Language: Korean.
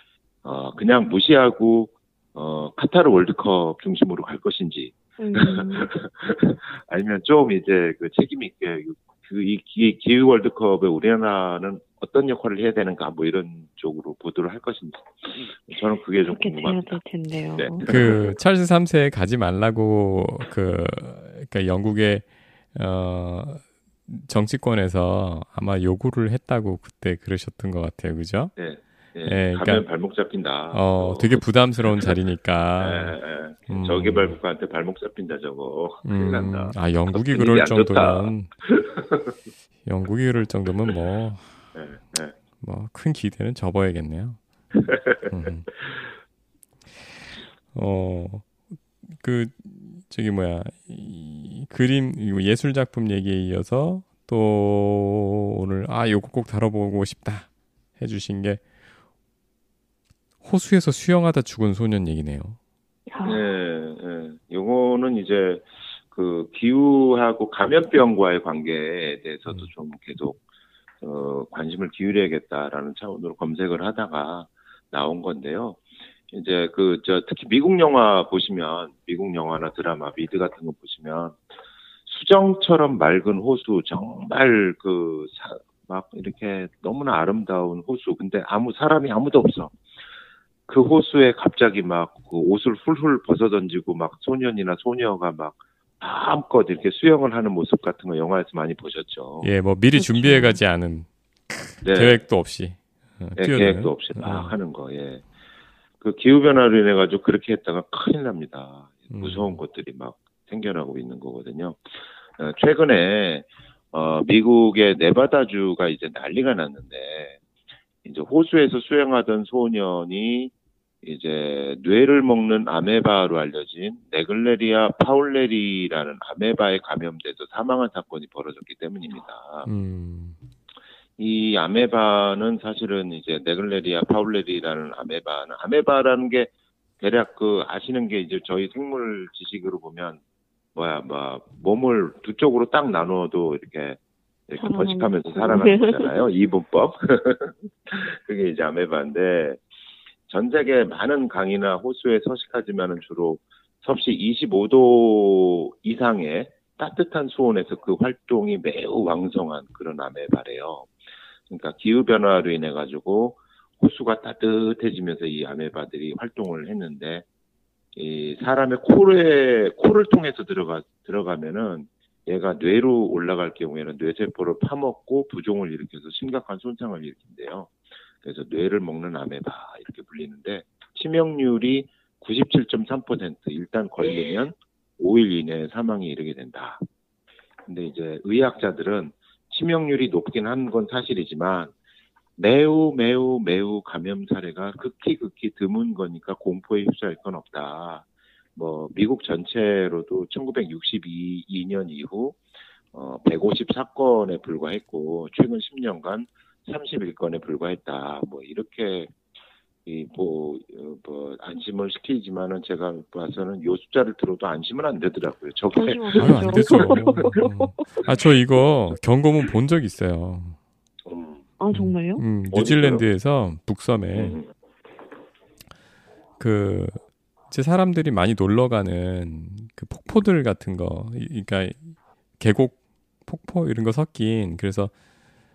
어, 그냥 무시하고 어, 카타르 월드컵 중심으로 갈 것인지 음. 아니면 좀 이제 그 책임 있게 그이 기후 월드컵에 우리나라는 어떤 역할을 해야 되는가 뭐 이런 쪽으로 보도를 할 것인지 저는 그게 좀 궁금합니다. 될 텐데요. 네. 그 찰스 3세 가지 말라고 그 그러니까 영국의 어 정치권에서 아마 요구를 했다고 그때 그러셨던 것 같아요. 그죠? 네, 네, 예, 가면 그러니까- 발목 잡힌다. 어, 어, 되게 부담스러운 예, 자리니까. 예. 음. 저개발 국가한테 발목 잡힌다 저거 큰일 음, 난다. 아, 영국이 분위기 그럴. 정도면 영국이 그럴 정도면 뭐 네, 네. 뭐큰 기대는 접어야겠네요. 음. 어, 그 저기 뭐야 이 그림 이거 예술 작품 얘기에 이어서 또 오늘 아 요거 꼭 다뤄보고 싶다 해주신 게 호수에서 수영하다 죽은 소년 얘기네요. 아, 네, 네. 요거는 이제 그 기후하고 감염병과의 관계에 대해서도 음. 좀 계속 어, 관심을 기울여야겠다라는 차원으로 검색을 하다가 나온 건데요. 이제 그 저 특히 미국 영화 보시면 미국 영화나 드라마 미드 같은 거 보시면 수정처럼 맑은 호수 정말 그 막 이렇게 너무나 아름다운 호수 근데 아무 사람이 아무도 없어. 그 호수에 갑자기 막 그 옷을 훌훌 벗어 던지고 막 소년이나 소녀가 막 마음껏 이렇게 수영을 하는 모습 같은 거 영화에서 많이 보셨죠. 예, 뭐 미리 그렇죠. 준비해가지 않은 네. 계획도 없이 뛰어드는. 계획도 없이 막 어. 하는 거. 예. 그 기후 변화로 인해 가지고 그렇게 했다가 큰일 납니다. 음. 무서운 것들이 막 생겨나고 있는 거거든요. 어, 최근에 어, 미국의 네바다주가 이제 난리가 났는데 이제 호수에서 수영하던 소년이 이제 뇌를 먹는 아메바로 알려진 네글레리아 파울레리라는 아메바에 감염돼서 사망한 사건이 벌어졌기 때문입니다. 음, 이 아메바는 사실은 이제 네글레리아 파울레리라는 아메바는 아메바라는 게 대략 그 아시는 게 이제 저희 생물 지식으로 보면 뭐야 뭐 몸을 두 쪽으로 딱 나누어도 이렇게 이렇게 번식하면서 거. 살아나는 거잖아요. 이분법. 그게 이제 아메바인데 전 세계 많은 강이나 호수에 서식하지만은 주로 섭씨 25도 이상의 따뜻한 수온에서 그 활동이 매우 왕성한 그런 아메바래요. 그러니까 기후 변화로 인해 가지고 호수가 따뜻해지면서 이 아메바들이 활동을 했는데 이 사람의 코에 코를 통해서 들어가 들어가면은 얘가 뇌로 올라갈 경우에는 뇌세포를 파먹고 부종을 일으켜서 심각한 손상을 일으킨대요. 그래서 뇌를 먹는 아메바 이렇게 불리는데 치명률이 97.3% 일단 걸리면 5일 이내에 사망에 이르게 된다. 근데 이제 의학자들은 치명률이 높긴 한 건 사실이지만 매우 매우 매우 감염 사례가 극히 극히 드문 거니까 공포에 휩싸일 건 없다. 뭐 미국 전체로도 1962년 이후 어 154건에 불과했고 최근 10년간 31건에 불과했다. 뭐 이렇게 이뭐 뭐 안심을 시키지만은 제가 봐서는 요 숫자를 들어도 안심은 안 되더라고요. 저게 잠시만요. 아유, 안 되죠. 아, 저 이거 경고문 본 적 있어요. 음, 아 정말요? 음? 뉴질랜드에서 북섬에 음, 그 이제 사람들이 많이 놀러 가는 그 폭포들 같은 거, 이- 그러니까 계곡 폭포 이런 거 섞인 그래서